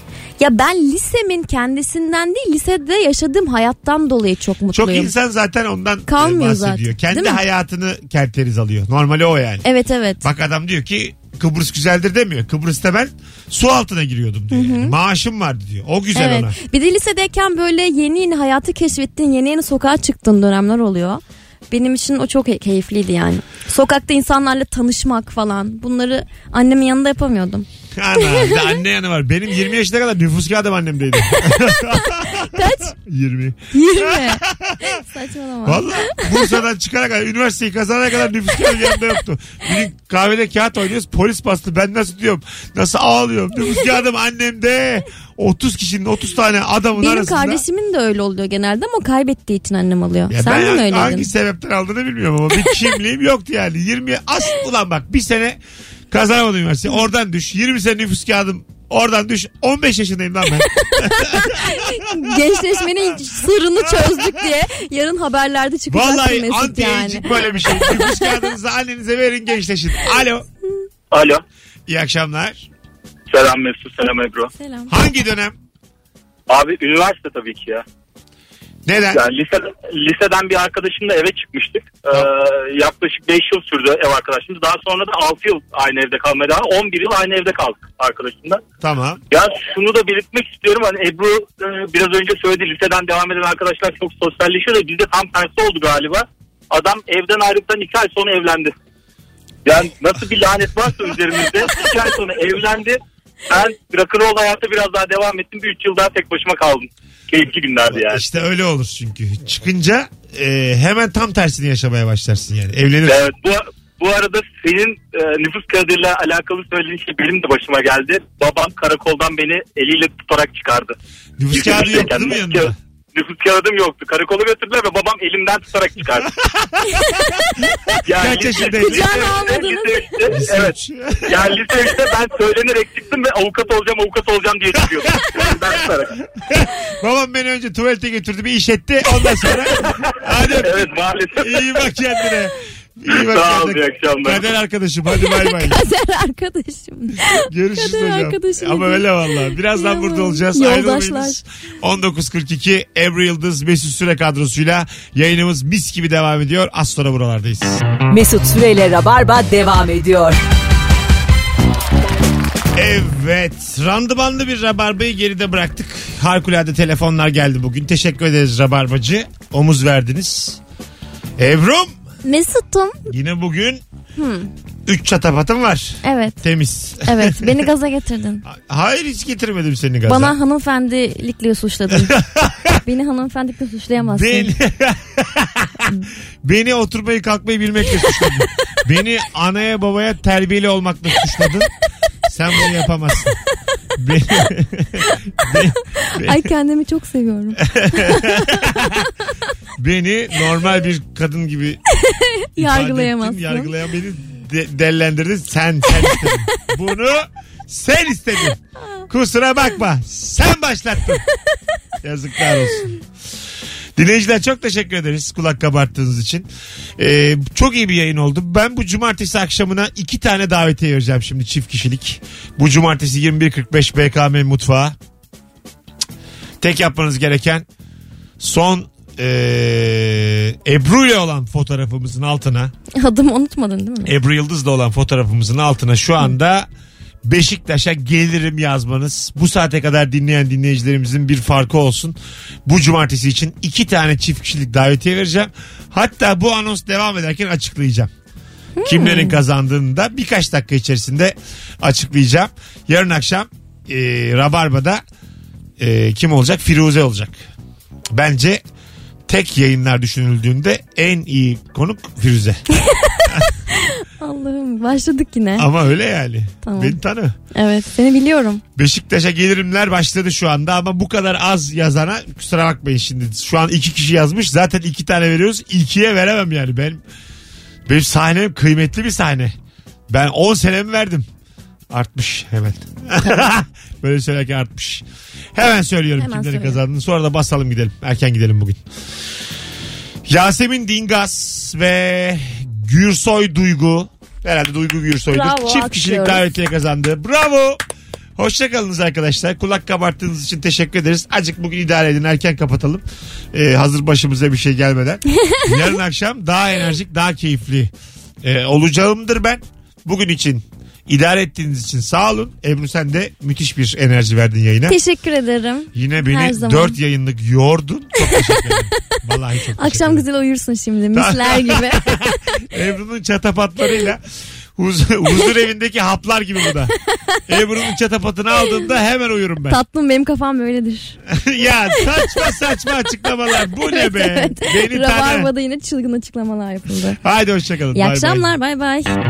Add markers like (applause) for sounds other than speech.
ya ben lisemin kendisinden değil lisede yaşadığım hayattan dolayı çok Çok mutluyum. insan zaten ondan e, Kalmıyor zaten, bahsediyor. Kendi değil mi? hayatını kerteriz alıyor. Normali o yani. evet evet. Bak adam diyor ki Kıbrıs güzeldir demiyor. Kıbrıs'ta ben su altına giriyordum diyor. yani. Maaşım vardı diyor. O güzel evet. ona. Bir de lisedeyken böyle yeni yeni hayatı keşfettiğin, yeni yeni sokağa çıktığın dönemler oluyor. Benim için o çok keyifliydi yani. Sokakta insanlarla tanışmak falan. Bunları annemin yanında yapamıyordum. (laughs) Ana, bir de anne yanı var. Benim 20 yaşına kadar nüfus kağıdım annemdeydi. (laughs) Kaç? 20. 20. Saçmalama. Valla Bursa'dan çıkana kadar üniversiteyi kazanana kadar nüfus kağıdım yanımda yoktu. Bir gün kahvede kağıt oynuyoruz. Polis bastı. Ben nasıl diyorum? Nasıl ağlıyorum? Nüfus kağıdım annemde. 30 kişinin 30 tane adamın Benim arasında. kardeşimin de öyle oluyor genelde ama o kaybettiği için annem alıyor. Ya Sen ben de mi hangi- öyleydin? Hangi sebepten aldığını bilmiyorum ama bir kimliğim yoktu yani. 20 as ulan bak bir sene kazanamadım üniversite. Oradan düş. 20 sene nüfus kağıdım. Oradan düş. 15 yaşındayım lan ben. Gençleşmenin sırrını çözdük diye yarın haberlerde çıkacak bir (laughs) Vallahi mesut anti yani. böyle (laughs) bir şey. Nüfus kağıdınızı annenize verin gençleşin. Alo. Alo. İyi akşamlar. Selam Mesut. Selam Ebru. Selam. Hangi dönem? Abi üniversite tabii ki ya. Neden? Yani lise, liseden bir arkadaşımla eve çıkmıştık. Ee, yaklaşık 5 yıl sürdü ev arkadaşımız. Daha sonra da 6 yıl aynı evde kalmaya devam. 11 yıl aynı evde kaldık arkadaşımla. Tamam. Ya şunu da belirtmek istiyorum. Hani Ebru e, biraz önce söyledi liseden devam eden arkadaşlar çok sosyalleşiyor da bizde tam tersi oldu galiba. Adam evden ayrıldıktan 2 ay sonra evlendi. Yani nasıl bir lanet varsa üzerimizde 2 ay sonra evlendi. Ben rock'n'roll hayata biraz daha devam ettim. Bir 3 yıl daha tek başıma kaldım. Keyifli günlerdi yani. İşte öyle olur çünkü. Çıkınca e, hemen tam tersini yaşamaya başlarsın yani. Evlenirsin. Evet bu bu arada senin e, nüfus kağıdıyla alakalı söylediğin şey benim de başıma geldi. Babam karakoldan beni eliyle tutarak çıkardı. (laughs) Nüfus Yükümlüyken kağıdı yoktu mu nüfus yanında? kağıdı- Nüfus kağıdım yoktu. Karakola götürdüler ve babam elimden tutarak çıkardı. Kaç yaşındaydın? Kucağına almadınız. (laughs) üçte- evet. (laughs) Yani lise 3'te ben söylenerek çıktım ve avukat olacağım avukat olacağım diye (laughs) çıkıyordum. Elimden tutarak. Babam beni önce tuvalete götürdü bir iş etti. Ondan sonra hadi öptüm. (laughs) Evet maalesef. İyi bak kendine. İyi bak Sağ ol, kendine. iyi akşamlar. Kader arkadaşım hadi bay bay. Kader arkadaşım. Görüşürüz Kader hocam. arkadaşım Ama dedi. öyle valla. Birazdan Ya. burada olacağız. Yoldaşlar. Ayrılmayınız. 19.42 Ebru Yıldız Mesut Süre kadrosuyla yayınımız mis gibi devam ediyor. Az sonra buralardayız. Mesut Süreyle Rabarba devam ediyor. Evet. Randımanlı bir rabarbayı geride bıraktık. Harikulade telefonlar geldi bugün. Teşekkür ederiz rabarbacı. Omuz verdiniz. Ebru'm Mesut'um. yine bugün 3 çatapatım var. Evet. Temiz. Evet beni gaza getirdin. Hayır hiç getirmedim seni gaza. Bana hanımefendilikle suçladın. Beni hanımefendilikle suçlayamazsın. Beni... (laughs) Beni oturmayı kalkmayı bilmekle suçladın. Beni anaya babaya terbiyeli olmakla suçladın. Sen bunu yapamazsın. Beni- Ay kendimi çok seviyorum. beni normal bir kadın gibi ifade ettin, Yargılayamazsın. Yargılayan beni de- dellendirdin. Sen sen istedin. Bunu sen istedin. Kusura bakma. Sen başlattın. Yazıklar olsun. Dinleyiciler çok teşekkür ederiz kulak kabarttığınız için. Ee, çok iyi bir yayın oldu. Ben bu cumartesi akşamına iki tane davetiye vereceğim şimdi çift kişilik. Bu cumartesi 21.45 BKM Mutfağı. Tek yapmanız gereken son ee, Ebru ile olan fotoğrafımızın altına (laughs) Adımı unutmadın değil mi? Ebru Yıldız'la olan fotoğrafımızın altına şu anda Beşiktaş'a gelirim yazmanız bu saate kadar dinleyen dinleyicilerimizin bir farkı olsun. Bu cumartesi için iki tane çift kişilik davetiye vereceğim. Hatta bu anons devam ederken açıklayacağım. Kimlerin kazandığını da birkaç dakika içerisinde açıklayacağım. Yarın akşam e, Rabarba'da e, kim olacak? Firuze olacak. Bence tek yayınlar düşünüldüğünde en iyi konuk Firuze. Allah'ım başladık (laughs) yine. Ama öyle yani. Tamam. Beni tanı. Evet seni biliyorum. Beşiktaş'a gelirimler başladı şu anda ama bu kadar az yazana kusura bakmayın şimdi. Şu an iki kişi yazmış. Zaten iki tane veriyoruz. İkiye veremem yani. Benim, benim sahnem kıymetli bir sahne. Ben 10 senemi verdim. Artmış hemen. (laughs) Böyle söylerken artmış. Hemen söylüyorum Hemen kimlerin söyle. kazandığını. Sonra da basalım gidelim. Erken gidelim bugün. Yasemin Dingas ve Gürsoy Duygu. Herhalde Duygu Gürsoy'dur. Bravo, Çift kişilik alkışlıyoruz. davetiye kazandı. Bravo. Hoşçakalınız arkadaşlar. Kulak kabarttığınız için teşekkür ederiz. Acık bugün idare edin. Erken kapatalım. Ee, hazır başımıza bir şey (laughs) gelmeden. Yarın akşam daha enerjik, daha keyifli ee, olacağımdır ben. Bugün için idare ettiğiniz için sağ olun. Ebru sen de müthiş bir enerji verdin yayına. Teşekkür ederim. Yine Her beni zaman. dört yayınlık yordun. Çok teşekkür (laughs) ederim. Vallahi çok teşekkür Akşam ederim. güzel uyursun şimdi misler (laughs) gibi. Ebru'nun çatapatlarıyla huzur, huzur evindeki haplar gibi bu da. Ebru'nun çatapatını aldığında hemen uyurum ben. Tatlım benim kafam böyledir. (laughs) ya saçma saçma açıklamalar. Bu ne Evet, be? evet. Beni tanı. Rabarba'da yine çılgın açıklamalar yapıldı. Haydi hoşçakalın. İyi Bay bay. akşamlar bay bay.